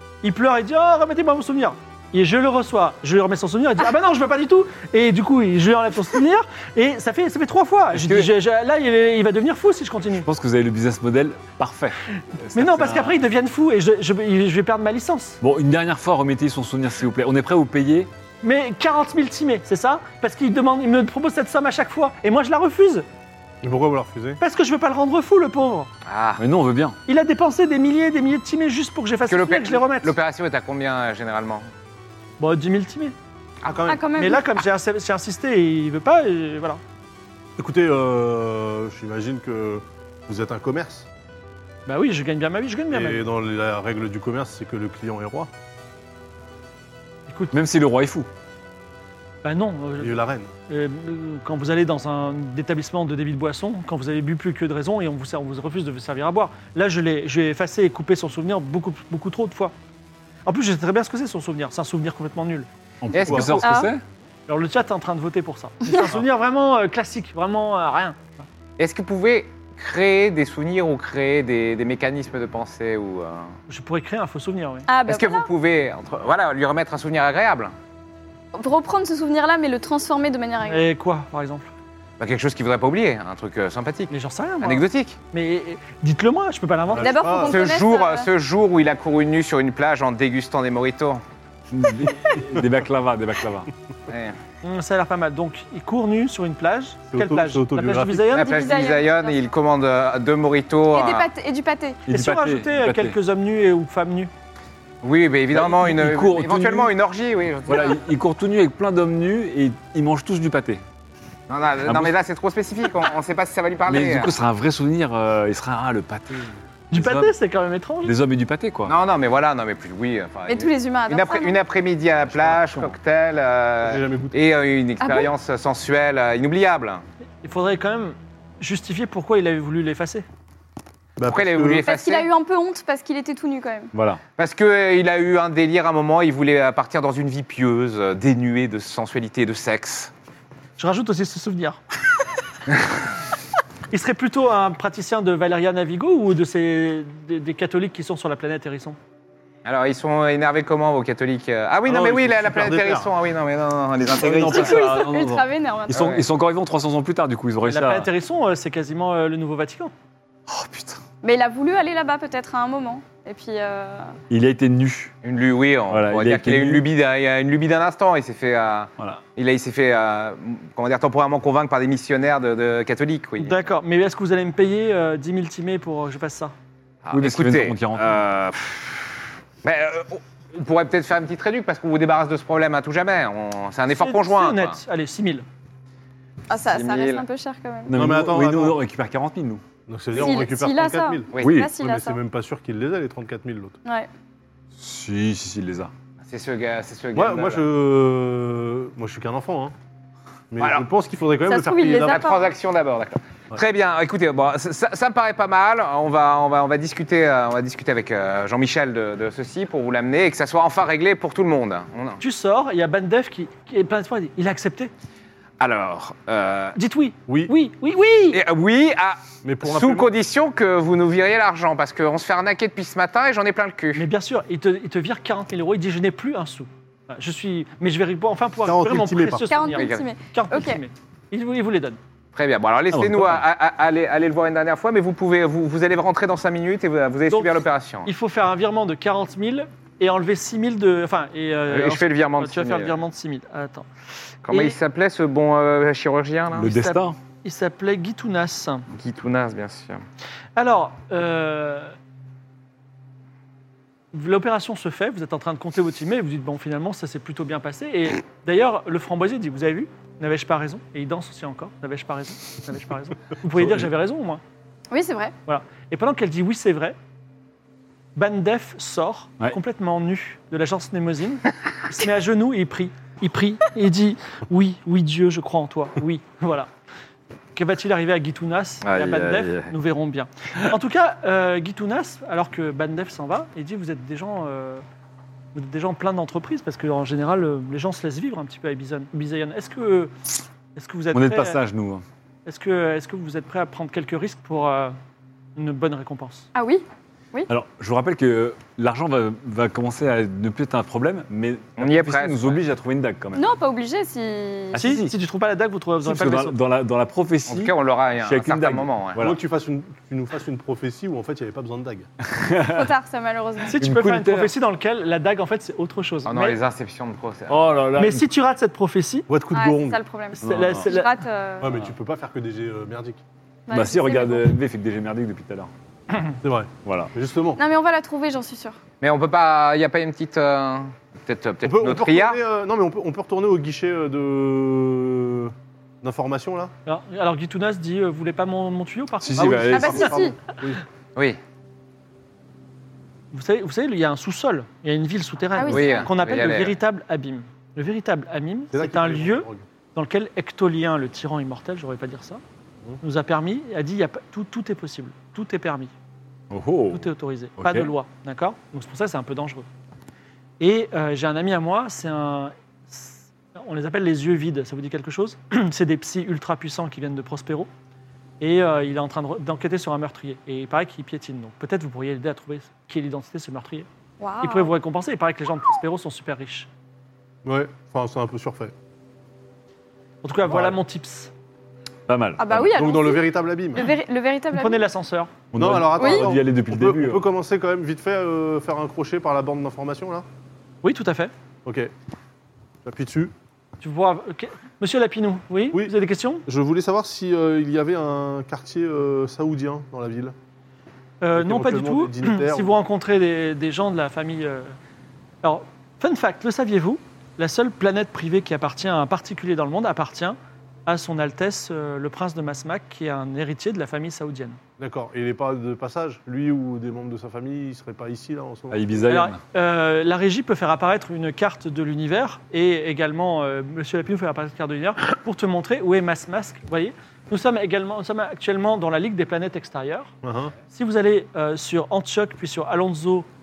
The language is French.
il pleure et dit Oh, remettez-moi mon souvenir. Et je le reçois, je lui remets son souvenir, il dit Ah bah non, je veux pas du tout. Et du coup, il- je lui enlève son souvenir, et ça fait, ça fait trois fois. Je que- dis, Je- je- là, il, est- il va devenir fou si je continue. Je pense que vous avez le business model parfait. Mais non, C'est parce un- qu'après, ils deviennent fous et je, je- je vais perdre ma licence. Bon, une dernière fois, remettez son souvenir, s'il vous plaît. On est prêt à vous payer Mais 40 000 timés, c'est ça Parce qu'il demande, il me propose cette somme à chaque fois, et moi je la refuse, Et pourquoi vous la refusez parce que je veux pas le rendre fou, le pauvre. Ah. Mais non, on veut bien. Il a dépensé des milliers et des milliers de timés juste pour que j'efface Que le l'opé- souvenir et que je les remette. L'opération est à combien euh, généralement Bon, 10 000 timés. Ah, quand Ah, quand même. Mais là, comme j'ai ins- j'ai insisté, et il veut pas, et voilà. Écoutez, euh, j'imagine que vous êtes un commerce. Bah oui, je gagne bien ma vie, je gagne bien ma vie. Et dans la règle du commerce, c'est que le client est roi. Écoute, Même si le roi est fou. Bah non, Il euh, y a eu la reine. euh, euh, quand vous allez dans un établissement de débit de boisson, quand vous avez bu plus que de raison et on vous, sert- on vous refuse de vous servir à boire. Là, je l'ai je l'ai effacé et coupé son souvenir beaucoup, beaucoup trop de fois. En plus, je sais très bien ce que c'est son souvenir. C'est un souvenir complètement nul. Est-ce que Tu sors ce que Ah. c'est Alors le chat est en train de voter pour ça. C'est un souvenir vraiment euh, classique, vraiment euh, rien. Est-ce que vous pouvez créer des souvenirs ou créer des, des mécanismes de pensée ou euh, Je pourrais créer un faux souvenir, oui. Ah, bah, Est-ce que vous pouvez entre, voilà, lui remettre un souvenir agréable reprendre ce souvenir-là, mais le transformer de manière agréable. Et quoi, par exemple Bah, Quelque chose qu'il ne faudrait pas oublier, un truc euh, sympathique, Mais j'en sais rien, moi. anecdotique. Mais euh, dites-le moi, je peux pas l'inventer. D'abord, faut Ah, qu'on Ce connaisse, jour, euh, ce jour où il a couru nu sur une plage en dégustant des moritos. Des baklava, des baklava. Ouais. Hum, ça a l'air pas mal. Donc, il court nu sur une plage. C'est Quelle auto- plage c'est La plage de autobiographique. À Visayan la place de Bisaïon, Bisaïon, bien et sûr. il commande euh, deux moritos. et, des un- pâtés- et du pâté. Et Et du si on pâté, rajoutait du euh, pâté. quelques hommes nus et, ou femmes nues Oui, mais évidemment, Il- une, il court tout éventuellement nu. une orgie, oui. Voilà, il, il court tout nu avec plein d'hommes nus et ils mangent tous du pâté. Non, non, non, Ah bon mais là, c'est trop spécifique, on ne sait pas si ça va lui parler. Mais du coup, ce sera un vrai souvenir. euh, il sera ah, le pâté. Du Des pâté, hommes- c'est quand même étrange. Des hommes et du pâté, quoi. Non, non, mais voilà, non, mais plus, oui. enfin, Mais Ah, une- tous les hein. humains une, adorent après, ça, une non après-midi à la plage, Absolument. cocktail, euh, J'ai jamais goûté. et euh, Ah une expérience sensuelle euh, inoubliable. Bah, Il faudrait quand même justifier pourquoi il avait voulu l'effacer. Bah, Après, il parce a que- voulu Parce qu'il a effacer. eu un peu honte parce qu'il était tout nu quand même. Voilà. Parce qu'il a eu un délire à un moment, il voulait euh, partir dans une vie pieuse, euh, dénuée de sensualité et de sexe. Je rajoute aussi ce souvenir. il serait plutôt un praticien de Valeria Navigo ou de ces, des, des catholiques qui sont sur la planète Hérisson Alors, ils sont énervés comment, vos catholiques euh Ah oui, Ah non, non, mais ils oui, sont la, la super planète déter. Hérisson, ah oui, non, mais non, non, les intégristes. non, Du pas coup, ils ça, sont Ah, non, non, ultra non. vénères maintenant. Ils sont, ouais. ils sont encore vivants 300 ans plus tard, du coup, ils ont réussi La à. planète Hérisson, euh, c'est quasiment euh, le nouveau Vatican. Oh putain. Mais il a voulu aller là-bas peut-être à un moment. Et puis, euh, Il a été nu. Une lubie, oui, on Voilà, pourrait il a dire qu'il a eu été une nu. lubie d'un il a une lubie d'un instant. Il s'est fait, euh, Voilà. il a- il s'est fait, euh, comment dire, temporairement convaincre par des missionnaires de, de catholiques, oui. D'accord, mais est-ce que vous allez me payer euh, 10 000 timés pour euh, que je fasse ça Ah, Oui, parce qu'il vient de écoutez, rendre 40. euh, pff, mais, euh, on pourrait peut-être faire une petite réduction parce qu'on vous débarrasse de ce problème à tout jamais. On- C'est un effort C'est- conjoint. C'est honnête. quoi. Allez, 6 000. ah, ça, ça 10 reste 000. un peu cher quand même. Non, mais, mais nous, attends, oui, nous, attends. nous, on récupère 40 000, nous. Donc, c'est-à-dire, S'il- on récupère s'il a 34 000. Oui. Là, Oui, s'il a mais ça. c'est même pas sûr qu'il les a, les 34 000, l'autre. Ouais. Si, si, si, il les a. C'est ce gars, c'est ce gars. Ouais, moi, je... moi, je suis qu'un enfant, hein. Mais Voilà. je pense qu'il faudrait quand même Ça le se faire trouve, il payer les a d'avance. La transaction d'abord, d'accord. Très bien. Écoutez, bon, ça, ça- ça me paraît pas mal. On va, on va, on va discuter, euh, on va discuter avec euh, Jean-Michel de, de ceci pour vous l'amener et que ça soit enfin réglé pour tout le monde. On a- Tu sors, il y a Bandef qui, qui est plein de fois, il dit, il a accepté. Alors, euh, Dites oui, Oui, oui, oui, oui et- euh, oui, à- mais pour un sous paiement- condition que vous nous viriez l'argent parce qu'on se fait arnaquer depuis ce matin et j'en ai plein le cul. Mais bien sûr, il te, il te vire 40 000 euros, il dit je n'ai plus un sou. Voilà, Je suis, mais je vais ré- enfin pouvoir 40 récupérer 000 mon timés, précieux 40 souvenir. 000 timés. 40 000 Ok. timés. Il, vous- il vous les donne. Très bien. Bon, alors laissez-nous Ah, à- à- à- aller, aller le voir une dernière fois, mais vous pouvez, vous, vous allez rentrer dans 5 minutes et vous, vous allez Donc, subir l'opération. Il faut faire un virement de 40 000 et enlever 6 000 de... Enfin, et, euh, Et je ensuite, fais le virement de Tu vas 6 faire 000. le virement de 6 000. Attends. Comment Et- il s'appelait ce bon euh, chirurgien là Le il destin. Il s'appelait Guy Tounas. Guy Tounas, bien sûr. Alors, euh, l'opération se fait, vous êtes en train de compter votre timé, et vous dites, bon, finalement, ça s'est plutôt bien passé. Et d'ailleurs, le framboisier dit, vous avez vu N'avais-je pas raison Et il danse aussi encore. N'avais-je pas raison N'avais-je pas raison Vous pourriez dire, j'avais raison, moi. Oui, c'est vrai. Et pendant qu'elle dit, oui, c'est vrai, Bandef sort, Ouais. complètement nu, de l'agence Némosine. Il se met à genoux et il prie. Il prie et il dit, oui, oui, Dieu, je crois en toi. Oui, voilà. Que va-t-il arriver à Gitounas et à Aïe, Bandef aïe, aïe. Nous verrons bien. En tout cas, euh, Guy Tounas, alors que Bandef s'en va, il dit vous êtes des gens, euh, vous êtes des gens plein d'entreprises parce qu'en général euh, les gens se laissent vivre un petit peu à Bison- Bisayan. Est-ce que est-ce que vous êtes On est de prêt- passage, nous. hein. Est-ce que est-ce que vous êtes prêt à prendre quelques risques pour euh, une bonne récompense Ah oui Alors, je vous rappelle que l'argent va, va commencer à ne plus être un problème, mais On y est la profession presque, nous oblige à trouver une dague quand même. Non, pas obligé si. Ah, si, si, si si. tu trouves pas la dague, vous trouverez vous Parce aurez pas que le dans, vaisseau. dans la, dans la En prophétie, tout cas, on l'aura à un C'est avec une certain dague. moment. ouais. Faut Voilà. que tu, fasses une- tu nous fasses une prophétie où en fait il n'y avait pas besoin de dague. Trop tard, ça, malheureusement. Si tu Une peux faire une coulter. prophétie dans laquelle la dague en fait c'est autre chose. Ah Oh non, mais, les inceptions de procès. Oh là là. mais si tu rates cette prophétie, Ouais, de coup de Ah, goron. c'est ça le problème. c'est la- non. c'est Je la- rate. euh, Ouais, Ah, mais tu peux pas faire que des jets euh, merdiques. ouais, bah je si, sais, regarde, mais euh, bon. LV fait que des jets merdiques depuis tout à l'heure. C'est vrai. Voilà. Mais Justement. Non, mais on va la trouver, j'en suis sûre. Mais on peut pas. Il n'y a pas une petite. euh, Peut-être peut On peut, on peut notre IA. retourner, euh, non, mais on peut, on peut retourner au guichet euh, de d'information là. alors, alors Guy Tounas dit euh, vous voulez pas mon, mon tuyau par Si, contre si, oui. bah, allez, Ah bah pardon, si, pardon. si. Oui. Vous savez, vous savez, il y a un sous-sol, il y a une ville souterraine Ah oui, Oui, c'est hein, qu'on on va y appelle le aller. véritable abîme. Le véritable Amim, là c'est qu'il un faut les lieu drogues. dans lequel Ectolien, le tyran immortel, j'aurais pas dire ça, nous a permis, a dit, il y a pas- tout, tout est possible, tout est permis, Oh, oh. tout est autorisé, Ok. pas de loi, d'accord Donc c'est pour ça que c'est un peu dangereux. Et euh, j'ai un ami à moi, c'est un, c'est- on les appelle les yeux vides, ça vous dit quelque chose C'est des psys ultra puissants qui viennent de Prospero, et euh, il est en train de re- d'enquêter sur un meurtrier, et il paraît qu'il piétine, donc peut-être vous pourriez l'aider à trouver qui est l'identité de ce meurtrier. Waouh. Il pourrait vous récompenser, il paraît que les gens de Prospero sont super riches. Ouais, enfin, c'est un peu surfait. En tout cas, voilà Ouais. mon tips. Pas mal. Ah bah oui, Donc, dans le allons-y. véritable abîme. le, véri- le véritable. Vous prenez ami. l'ascenseur. On Non, aurait- alors attends, Oui. attends. On y aller depuis on, le peut, début. hein. hein. on peut commencer quand même vite fait euh, faire un crochet par la bande d'information là Oui, tout à fait. Ok. J'appuie dessus. Tu vois, ok. Monsieur Lapinou, oui, Oui. Vous avez des questions Je voulais savoir si euh, il y avait un quartier euh, saoudien dans la ville. Euh, Avec Non, pas du éventuellement tout. des dignitaires si ou- vous rencontrez des, des gens de la famille. euh, Alors, fun fact, le saviez-vous La seule planète privée qui appartient à un particulier dans le monde appartient à Son Altesse euh, le Prince de Masmak, qui est un héritier de la famille saoudienne. D'accord. Et il n'est pas de passage Lui ou des membres de sa famille, il serait pas ici là en ce moment À Ibiza, Alors, Yann. euh, la régie peut faire apparaître une carte de l'univers et également euh, Monsieur Lapinou fait apparaître une carte de l'univers pour te montrer où est Masmak. Vous voyez, nous sommes également, nous sommes actuellement dans la Ligue des planètes extérieures. Ah, Uhum. Si vous allez euh, sur Antioch, puis sur Alonso,